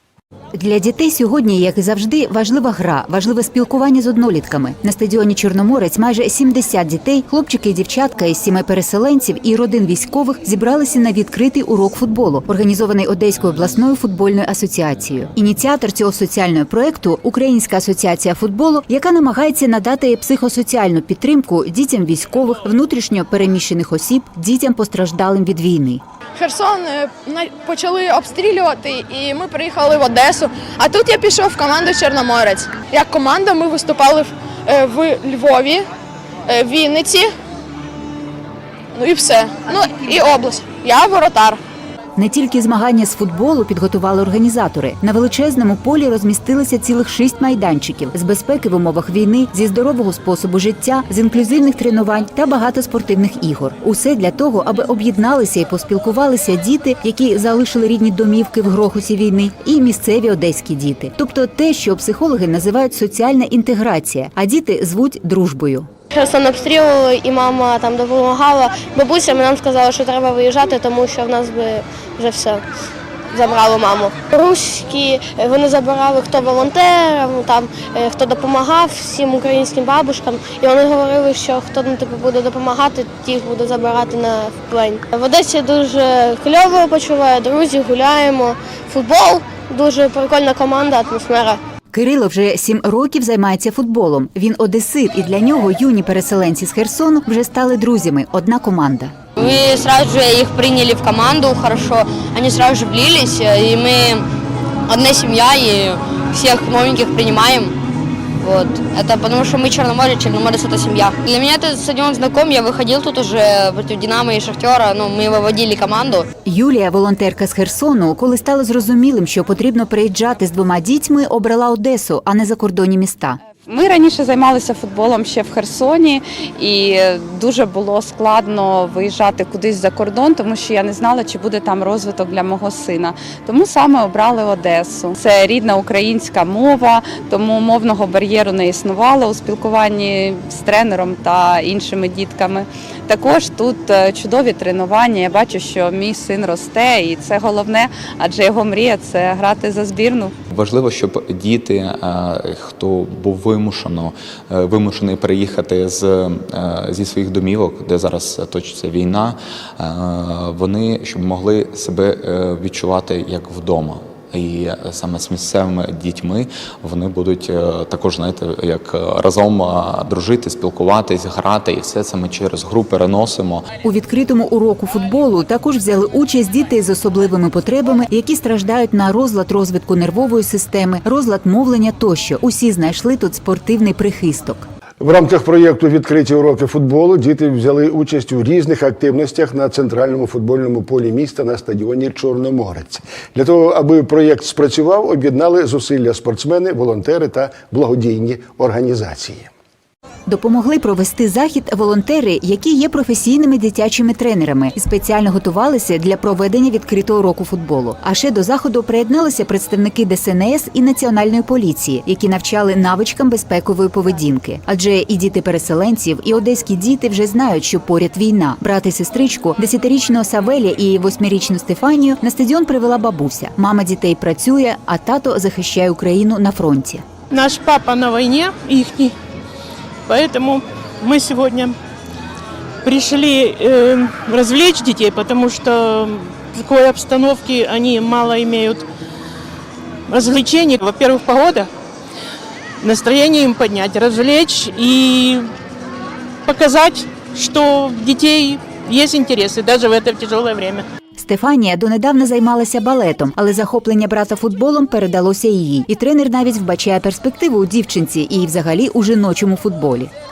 Для дітей сьогодні, як і завжди, важлива гра, важливе спілкування з однолітками. На стадіоні Чорноморець майже 70 дітей, хлопчики і дівчатка із сіми переселенців і родин військових зібралися на відкритий урок футболу, організований Одеською обласною футбольною асоціацією. Ініціатор цього соціального проекту Українська асоціація футболу, яка намагається надати психосоціальну підтримку дітям військових, внутрішньо переміщених осіб, дітям постраждалим від війни. Херсон е, почали обстрілювати, і ми приїхали в Одесу. А тут я пішов в команду Чорноморець. Як команда ми виступали в, е, Львові, е, Вінниці. Ну і все. Ну і область. Я воротар. Не тільки змагання з футболу підготували організатори. На величезному полі розмістилися цілих шість майданчиків з безпеки в умовах війни, зі здорового способу життя, з інклюзивних тренувань та багато спортивних ігор. Усе для того, аби об'єдналися і поспілкувалися діти, які залишили рідні домівки в грохоті війни, і місцеві одеські діти. Тобто те, що психологи називають соціальна інтеграція, а діти звуть дружбою. Херсон обстрілювали, і мама там допомагала. Бабуся нам сказала, що треба виїжджати, тому що в нас би вже все забрало маму. Руські е, вони забирали хто волонтерам, там е, хто допомагав всім українським бабушкам. І вони говорили, що хто ну, типу, буде допомагати, тих буде забирати на плень. В Одесі дуже кльово почуває, друзі, гуляємо. Футбол дуже прикольна команда, атмосфера. Кирило вже сім років займається футболом. Він одесит, і для нього юні переселенці з Херсону вже стали друзями. Одна команда. Ми сразу їх прийняли в команду. хорошо, вони сразу же і ми одна сім'я, і всіх новеньких приймаємо. Вот. Это потому что мы Черноморец, Черноморец это семья. Для меня этот стадион знаком, я выходил тут уже против Динамо и Шахтера, ну, мы выводили команду. Юлія, волонтерка з Херсону, коли стало зрозумілим, що потрібно приїжджати з двома дітьми, обрала Одесу, а не закордонні міста. Ми раніше займалися футболом ще в Херсоні, і дуже було складно виїжджати кудись за кордон, тому що я не знала, чи буде там розвиток для мого сина. Тому саме обрали Одесу. Це рідна українська мова, тому мовного бар'єру не існувало у спілкуванні з тренером та іншими дітками. Також тут е, чудові тренування. Я бачу, що мій син росте, і це головне, адже його мрія це грати за збірну. Важливо, щоб діти, е, хто був вимушено е, вимушений переїхати з зі своїх домівок, де зараз точиться війна, вони щоб могли себе відчувати як вдома. І саме з місцевими дітьми вони будуть е, також знаєте, як е, разом е, дружити, спілкуватись, грати, і все це ми через гру переносимо. У відкритому уроку футболу також взяли участь діти з особливими потребами, які страждають на розлад розвитку нервової системи, розлад мовлення тощо. Усі знайшли тут спортивний прихисток. В рамках проєкту Відкриті уроки футболу діти взяли участь у різних активностях на центральному футбольному полі міста на стадіоні Чорноморець. Для того, аби проєкт спрацював, об'єднали зусилля спортсмени, волонтери та благодійні організації. Допомогли провести захід волонтери, які є професійними дитячими тренерами і спеціально готувалися для проведення відкритого року футболу. А ще до заходу приєдналися представники ДСНС і національної поліції, які навчали навичкам безпекової поведінки. Адже і діти переселенців, і одеські діти вже знають, що поряд війна. Брати сестричку, десятирічного Савеля і восьмирічну Стефанію на стадіон привела бабуся. Мама дітей працює, а тато захищає Україну на фронті. Наш папа на войне, ихний. Поэтому мы сегодня пришли э, развлечь детей, потому что в такой обстановке они мало имеют развлечений. Во-первых, погода, настроение им поднять, развлечь и показать, что детей есть интересы даже в это тяжелое время. Стефанія донедавна займалася балетом, але захоплення брата футболом передалося їй. І тренер навіть вбачає перспективу у дівчинці і взагалі у жіночому футболі.